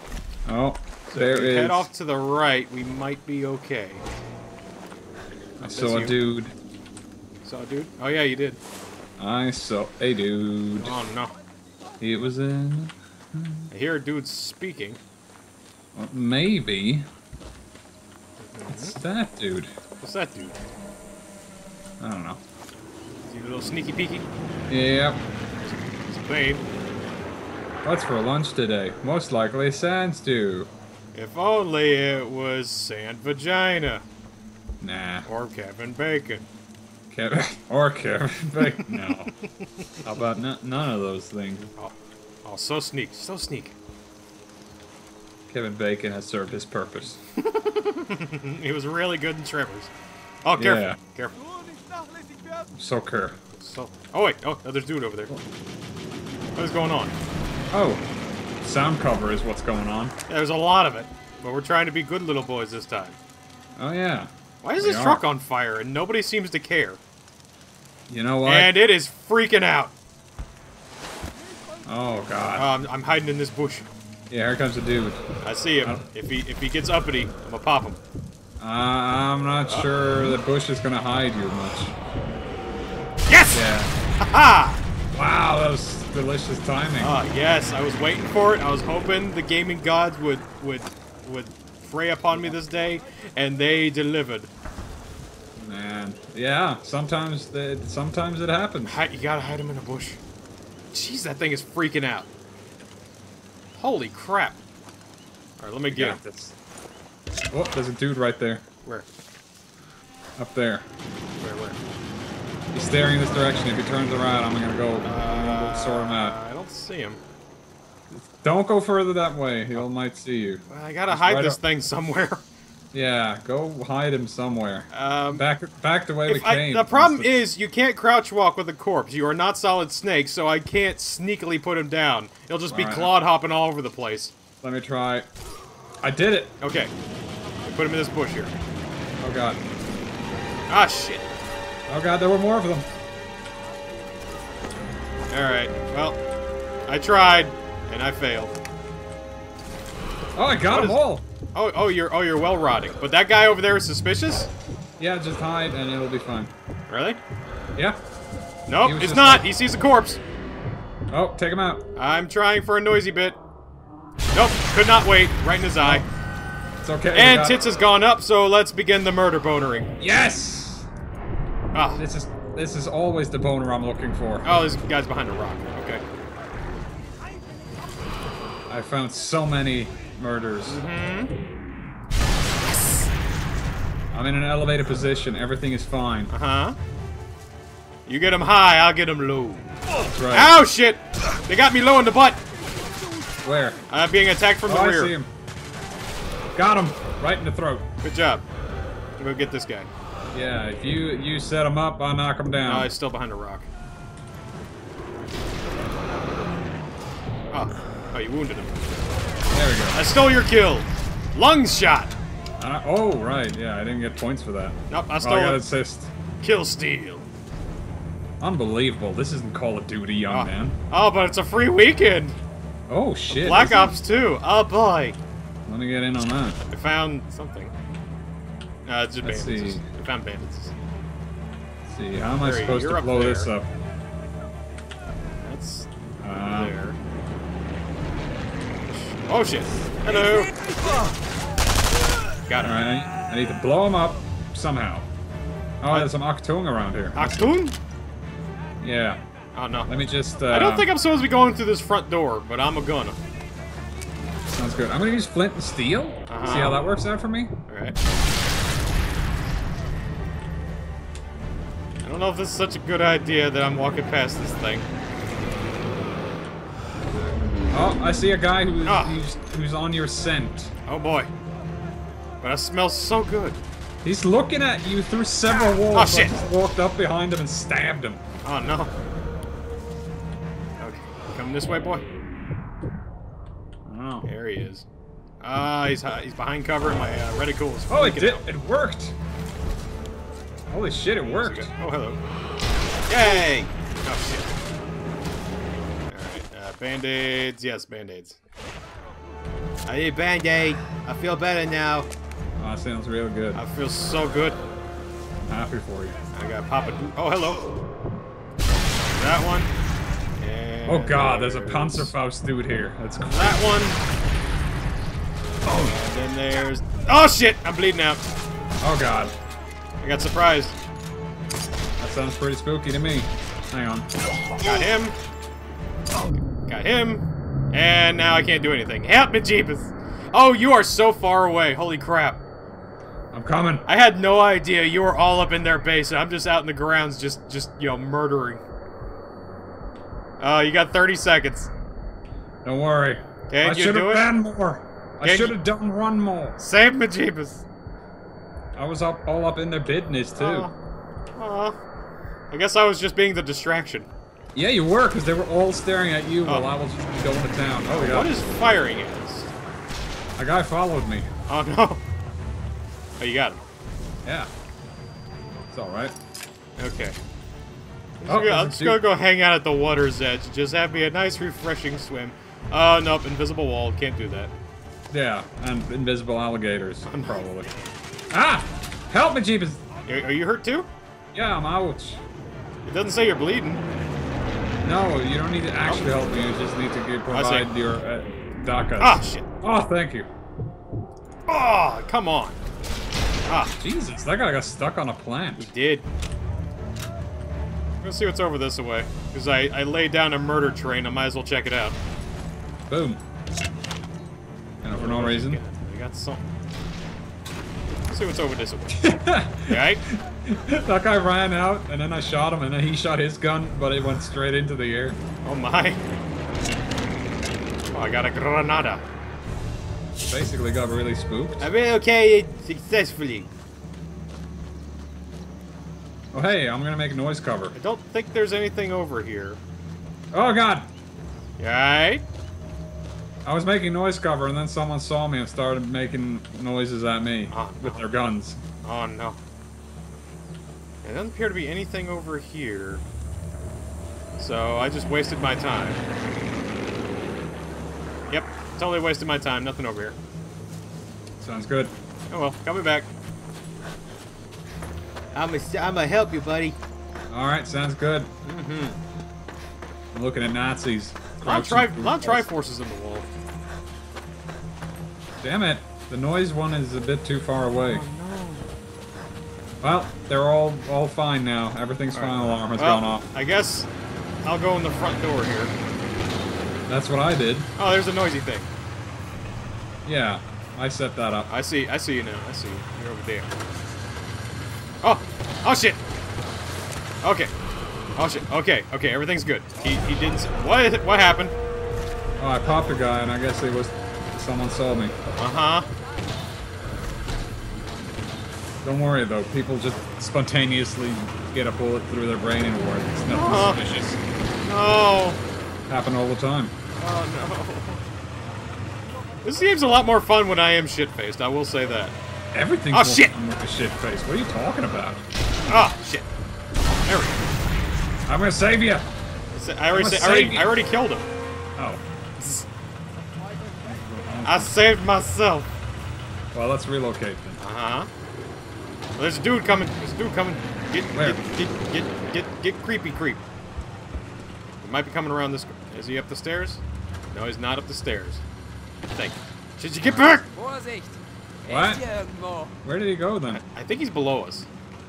Oh, So there if we is. head off to the right, we might be okay. I saw a dude. Saw dude? Oh yeah, you did. I saw a dude. Oh no. It was in. I hear a dude speaking. well, maybe. Mm-hmm. It's that dude. What's that dude? I don't know. Is he a little sneaky peeky? Yep. It's a babe. What's for lunch today? Most likely sand stew. If only it was Sand Vagina Nah. or Kevin Bacon. Kevin or Kevin Bacon. No. How about n- none of those things? Oh, oh, so sneak, so sneak. Kevin Bacon has served his purpose. he was really good in Tremors. Oh, careful, Yeah. careful. So care. So, oh wait, oh, there's a dude over there. What is going on? Oh, sound cover is what's going on. Yeah, there's a lot of it, but we're trying to be good little boys this time. Oh yeah. Why is We this are. truck on fire and nobody seems to care? You know what? And it is freaking out. oh god. Um, I'm hiding in this bush. yeah, here comes the dude. I see him. Oh. If he if he gets uppity, I'm gonna pop him. Uh, I'm not sure the bush is gonna hide you much. Yes! Yeah. Ha! Wow, that was delicious timing. Ah, yes. I was waiting for it. I was hoping the gaming gods would would would prey upon me this day, and they delivered. Man. Yeah, sometimes the, sometimes it happens. You gotta hide him in a bush. Jeez, that thing is freaking out. Holy crap! All right, let me get. Yeah, that's- Oh, there's a dude right there. Where? Up there. Where? Where? He's staring in this direction. If he turns around, I'm gonna go, I'm gonna Uh, go sort him out. I don't see him. Don't go further that way. He might see you. I gotta He's hide right this up- thing somewhere. Yeah, go hide him somewhere. Um, Back, back the way we I- came. the problem is you can't crouch walk with a corpse. You are not Solid Snake, so I can't sneakily put him down. He'll just be Alright. clawed hopping all over the place. Let me try. I did it. Okay, put him in this bush here. Oh god. Ah shit. Oh god, there were more of them. All right. Well, I tried and I failed. Oh, I got What them is- all. Oh, oh, you're oh you're well rotting. But that guy over there is suspicious. Yeah, just hide and it'll be fine. Really? Yeah. Nope, it's not. like- He sees a corpse. Oh, take him out. I'm trying for a noisy bit. Nope, could not wait. Right in his eye. It's okay. And tits has gone up, so let's begin the murder bonering. Yes. Ah. This is this is always the boner I'm looking for. Oh, this guy's behind a rock. Okay. I found so many murders. Mm-hmm. I'm in an elevated position. Everything is fine. Uh huh. You get him high, I'll get him low. That's right. Ow, shit! They got me low in the butt. Where? I'm being attacked from Oh, the I rear. see him. Got him. Right in the throat. Good job. I'm get this guy. Yeah, if you you set him up, I'll knock him down. No, he's still behind a rock. Oh, oh, you wounded him. There we go. I stole your kill. Lung shot. Uh, oh, right. Yeah, I didn't get points for that. Nope, I Oh, stole I got it. assist. Kill steal. Unbelievable. This isn't Call of Duty, young Oh. man. oh, but it's a free weekend. Oh, shit. Black? Ops 2. Oh boy. Let me get in on that. I found something. Uh, it's just Let's bandits. see. I found bandits. Let's see, how am I supposed to blow this up? That's Uh, there. Oh shit. Hello. Got him. Alright, I, need to blow him up somehow. Oh, there's some Octung around here. Aktun? Yeah. Oh no. Let me just. Uh, I don't think I'm supposed to be going through this front door, but I'm a gonna. Sounds good. I'm gonna use flint and steel. Uh-huh. See how that works out for me? Alright. I don't know if this is such a good idea that I'm walking past this thing. Oh, I see a guy who's, Ah. who's, who's on your scent. Oh boy. But I smell so good. He's looking at you through several walls. Oh, so I shit. just walked up behind him and stabbed him. Oh no. Okay. Coming this way, boy. Oh. There he is. Ah, he's hi- he's behind cover and my uh, reticle is Oh, it did. out. It worked. Holy shit, it worked. Oh, hello. Yay! Oh, shit. Alright, band-aids. Yes, band-aids. I need a band-aid. I feel better now. Oh, that sounds real good. I feel so good. I'm happy for you. I got Papa. Oh, hello. That one. And Oh god, there's a Panzerfaust dude here. That's cool. That one. Oh, and then there's. Oh shit! I'm bleeding out. Oh god. I got surprised. That sounds pretty spooky to me. Hang on. Got him. Got him. And now I can't do anything. Help me, Jeepers. Oh, you are so far away. Holy crap. I'm coming. I had no idea you were all up in their base. and I'm just out in the grounds, just, just you know, murdering. Oh, you got 30 seconds. Don't worry. Can I should have done more. I should have done one more. Save me, Jeepers. I was up all up in their business too. Oh. Oh. I guess I was just being the distraction. Yeah, you were, because they were all staring at you while Oh. I was going to town. Oh, yeah. What is firing at us? A guy followed me. Oh no. Oh, you got him. Yeah. It's alright. Okay. Oh, I'm just gonna go hang out at the water's edge. Just have me a nice, refreshing swim. Oh, nope, invisible wall. Can't do that. Yeah, and invisible alligators, probably. Ah! Help me, Jeepers! Are, are you hurt too? Yeah, I'm out. It doesn't say you're bleeding. No, you don't need to actually help me. You just need to provide your uh, DACA. Ah, shit. Oh, thank you. Oh, come on. Ah, Jesus, that guy got stuck on a plant. he did. Let's see what's over this way. Because I, I laid down a murder train. I might as well check it out. Boom. Know, for no reason. We got something. See what's over this way. right? that guy ran out, and then I shot him, and then he shot his gun, but it went straight into the air. Oh my. Oh, I got a granada. Basically got really spooked. Uh, I've been okay successfully. Oh, hey, I'm gonna make a noise cover. I don't think there's anything over here. Oh, God! Right? I was making noise cover, and then someone saw me and started making noises at me Oh, with their guns. Oh no. There doesn't appear to be anything over here. So I just wasted my time. Yep, totally wasted my time. Nothing over here. Sounds good. Oh well, coming back. I'm a, I'm a help you, buddy. Alright, sounds good. Mm-hmm. I'm looking at Nazis. A lot of, tri- crouching lot of through walls. Triforces in the wall. Damn it. The noise one is a bit too far away. Oh no. Well, they're all all fine now. Everything's fine. Alarm has Well, gone off. I guess I'll go in the front door here. That's what I did. Oh, there's a noisy thing. Yeah, I set that up. I see. I see you now. I see you. You're over there. Oh, oh shit. Okay. Oh shit. Okay. Okay. Everything's good. He he didn't. What what happened? Oh, I popped a guy, and I guess it was someone saw me. Uh huh. Don't worry though. People just spontaneously get a bullet through their brain and war. It's nothing Uh-huh. suspicious. No. Happen all the time. Oh no. This game's a lot more fun when I am shit faced. I will say that. Everything's Oh, shit. fun shit face. What are you talking about? Ah shit. There we go. I'm gonna save you. I already, sa- I already, savior. I already killed him. Oh, I saved myself. well, let's relocate then. Uh huh. Well, there's a dude coming. There's a dude coming. Get, Where? get, get, get, get, get creepy, creep. He might be coming around this. Is he up the stairs? No, he's not up the stairs. Thank you. Should you get back? Vorsicht! What? Echt hier irgendwo. Where did he go then? I think he's below us.